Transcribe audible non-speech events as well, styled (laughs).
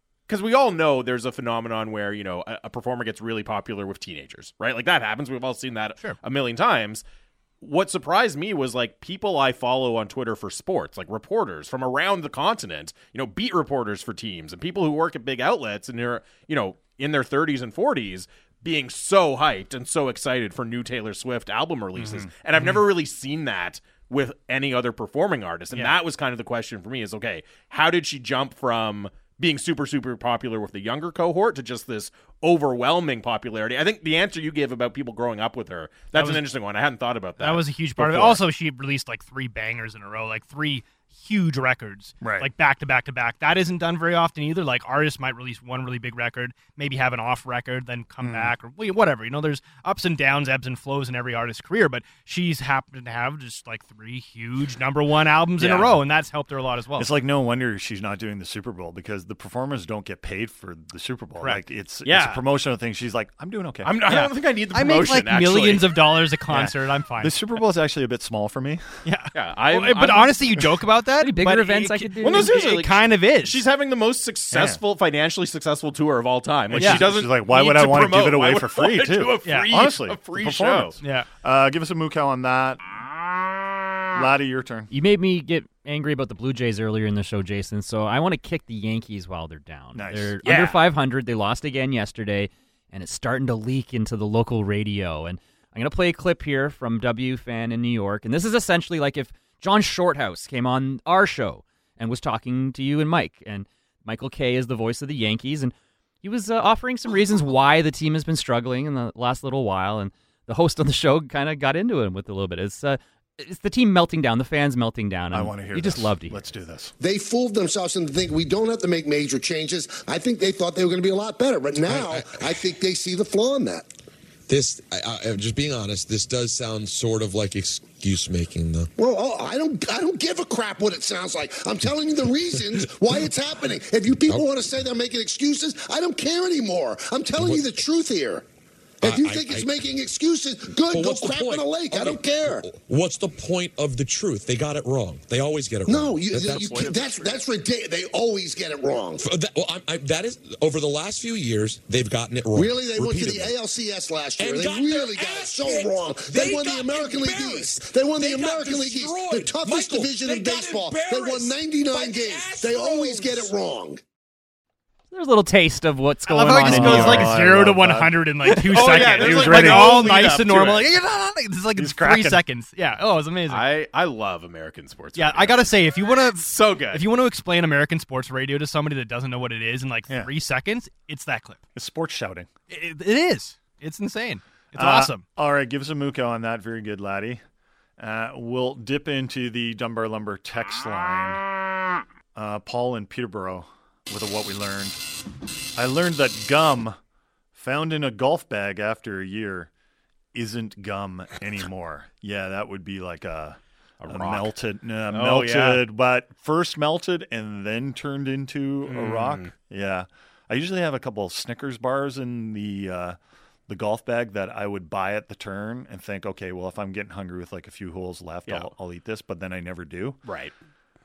because we all know there's a phenomenon where you know a, a performer gets really popular with teenagers, right? Like that happens. We've all seen that Sure. a million times. What surprised me was like people I follow on Twitter for sports, like reporters from around the continent, you know, beat reporters for teams and people who work at big outlets and they're, you know, in their 30s and 40s being so hyped and so excited for new Taylor Swift album releases. Mm-hmm. And I've mm-hmm. never really seen that with any other performing artist. And Yeah. that was kind of the question for me is okay, how did she jump from being super super popular with the younger cohort to just this overwhelming popularity? I think the answer you gave about people growing up with her, that's was- an interesting one. I hadn't thought about that. That was a huge part of it. Also, she released like three bangers in a row, like three huge records, Right. Like back to back to back. That isn't done very often either. Like artists might release one really big record, maybe have an off record, then come hmm. back or whatever. You know, there's ups and downs, ebbs and flows in every artist's career, but she's happened to have just like three huge number one albums in a row, and that's helped her a lot as well. It's like no wonder she's not doing the Super Bowl because the performers don't get paid for the Super Bowl. Correct. Like it's, it's Yeah. a promotional thing. She's like, I'm doing okay. I'm, I don't think I need the promotion. I make like actually. millions of dollars a (laughs) concert. I'm fine. the Super Bowl is actually a bit small for me. yeah. Yeah, I. Well, but honestly, you joke about that. Any bigger but events it, I could do? Well, no, it- seriously, it like, kind of is. She's having the most successful, financially successful tour of all time. Like Yeah. she doesn't. She's like, why would I wanna give it away for free, wanna too? Do a Yeah. free, Honestly, a free show. yeah. Uh, give us a moo cow on that. Laddie, your turn. You made me get angry about the Blue Jays earlier in the show, Jason. So I want to kick the Yankees while they're down. Nice. They're Yeah. under 500. They lost again yesterday, and it's starting to leak into the local radio. And I'm going to play a clip here from WFAN in New York. And this is essentially like if John Shorthouse came on our show and was talking to you and Mike. And Michael Kay is the voice of the Yankees, and he was uh, offering some reasons why the team has been struggling in the last little while. And the host on the show kind of got into it with a little bit. It's uh, it's the team melting down, the fans melting down. I and want to hear You this. just loved it. Let's do this. They fooled themselves into thinking we don't have to make major changes. I think they thought they were going to be a lot better, but now I, think they see the flaw in that. This, I, I, just being honest, this does sound sort of like excuse making, though. Well, oh, I don't, I don't give a crap what it sounds like. I'm telling you the reasons why it's happening. If you people want to say they're making excuses, I don't care anymore. I'm telling you the truth here. If you I- think I- it's I- making excuses, good. Go crap in a lake. I don't care. What's the point of the truth? They got it wrong. They always get it No, wrong. you, That- you, that's- that's that's ridiculous. They always get it wrong. That, well, I, I, that is over the last few years they've gotten it wrong. Really, they went to the. ALCS last year. And they really got it so kicked. wrong. They, They won the American League. East. They won the American League East, the toughest Michael, division in baseball. They won 99 by games. They always get it wrong. There's a little taste of what's I going love how on it just in goes New York. like zero to love one that. hundred in like two (laughs) Oh, yeah, seconds. there's He was like, ready. like all lead nice up and normal. it. Like, (laughs) it's like He's three cracking. seconds. Yeah. Oh, it was amazing. I I love American sports. yeah, radio. I gotta say, if you want to, so good. if you want to explain American sports radio to somebody that doesn't know what it is in like Yeah. three seconds, it's that clip. It's sports shouting. It, it is. It's insane. It's Uh, awesome. All right, give us a moo cow on that. Very good, Laddie. Uh, we'll dip into the Dunbar Lumber text line. Uh, Paul in Peterborough with a what we learned. I learned that gum found in a golf bag after a year isn't gum anymore. yeah, that would be like a, a, rock. melted, uh, Oh, yeah. melted, but first melted and then turned into a Hmm. rock. Yeah, I usually have a couple of Snickers bars in the uh, the golf bag that I would buy at the turn and think, okay, well, if I'm getting hungry with like a few holes left, Yeah. I'll, I'll eat this. But then I never do, right.